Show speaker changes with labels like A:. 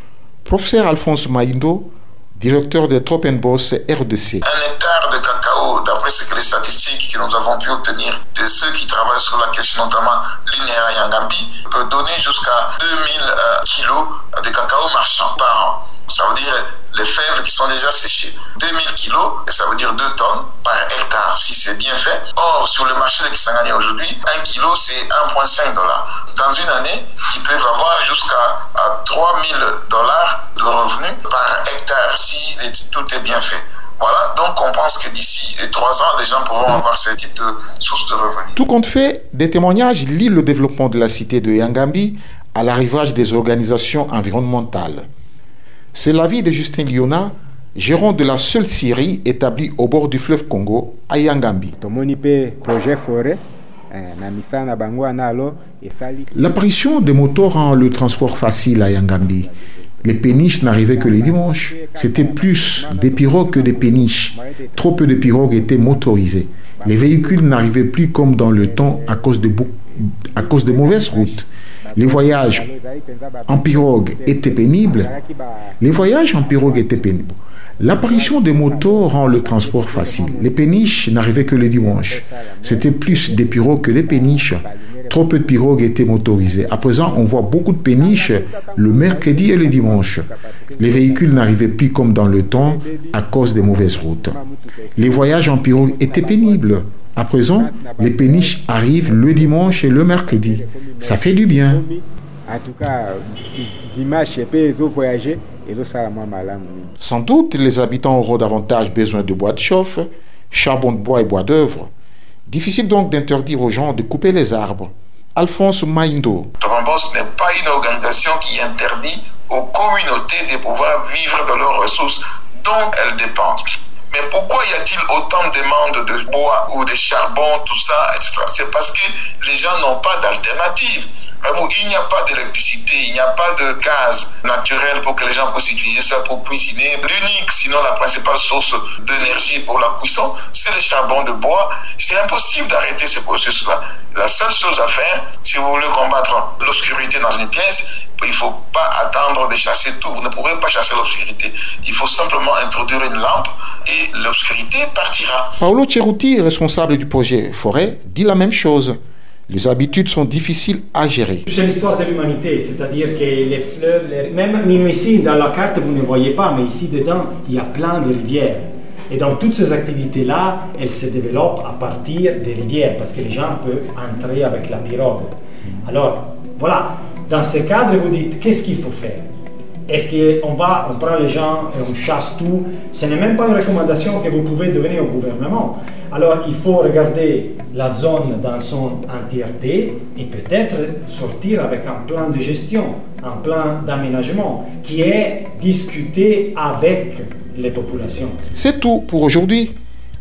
A: Professeur Alphonse Maindo, directeur de Tropenbos RDC.
B: Un hectare de cacao, d'après ce que les statistiques que nous avons pu obtenir de ceux qui travaillent sur la question, notamment l'INEA Yangambi, peut donner jusqu'à 2000 euh, kilos de cacao marchand par an. Ça veut dire les fèves qui sont déjà séchées. 2000 kilos, ça veut dire 2 tonnes par hectare, si c'est bien fait. Or, sur le marché de Kisangani aujourd'hui, 1 kilo, c'est 1,5 dollars. Dans une année, ils peuvent avoir jusqu'à 3000 dollars de revenus par hectare, si tout est bien fait. Voilà, donc on pense que d'ici trois ans, les gens pourront avoir ce type de source de revenus.
A: Tout compte fait, des témoignages lient le développement de la cité de Yangambi à l'arrivage des organisations environnementales. C'est l'avis de Justin Liona, gérant de la seule scierie établie au bord du fleuve Congo, à Yangambi. L'apparition des motos rend le transport facile à Yangambi. Les péniches n'arrivaient que les dimanches. C'était plus des pirogues que des péniches. Trop peu de pirogues étaient motorisées. Les véhicules n'arrivaient plus comme dans le temps à cause de, à cause de mauvaises routes. Les voyages en pirogue étaient pénibles. Les voyages en pirogue étaient pénibles. L'apparition des motos rend le transport facile. Les péniches n'arrivaient que les dimanches. C'était plus des pirogues que des péniches. Trop peu de pirogues étaient motorisées. À présent, on voit beaucoup de péniches le mercredi et le dimanche. Les véhicules n'arrivaient plus comme dans le temps à cause des mauvaises routes. Les voyages en pirogue étaient pénibles. À présent, les péniches arrivent le dimanche et le mercredi. Ça fait du bien.
C: En tout cas, dimanche, je voyager
A: sans doute, les habitants auront davantage besoin de bois de chauffe, charbon de bois et bois d'œuvre. Difficile donc d'interdire aux gens de couper les arbres. Alphonse Maindo.
B: Trombos n'est pas une organisation qui interdit aux communautés de pouvoir vivre de leurs ressources dont elles dépendent. Mais pourquoi y a-t-il autant de demandes de bois ou de charbon, tout ça, etc. C'est parce que les gens n'ont pas d'alternative. Il n'y a pas d'électricité, il n'y a pas de gaz naturel pour que les gens puissent utiliser ça pour cuisiner. L'unique, sinon la principale source d'énergie pour la cuisson, c'est le charbon de bois. C'est impossible d'arrêter ce processus-là. La seule chose à faire, si vous voulez combattre l'obscurité dans une pièce, il ne faut pas attendre de chasser tout. Vous ne pourrez pas chasser l'obscurité. Il faut simplement introduire une lampe et l'obscurité partira.
A: Paolo Ceruti, responsable du projet Forêt, dit la même chose. Les habitudes sont difficiles à gérer.
D: C'est l'histoire de l'humanité, c'est-à-dire que les fleuves, même, ici dans la carte, vous ne voyez pas, mais ici dedans, il y a plein de rivières. Et donc toutes ces activités-là, elles se développent à partir des rivières, parce que les gens peuvent entrer avec la pirogue. Alors, voilà, dans ce cadre, vous dites, qu'est-ce qu'il faut faire? Est-ce qu'on va, on prend les gens et on chasse tout? Ce n'est même pas une recommandation que vous pouvez donner au gouvernement. Alors il faut regarder la zone dans son entièreté et peut-être sortir avec un plan de gestion, un plan d'aménagement qui est discuté avec les populations.
A: C'est tout pour aujourd'hui.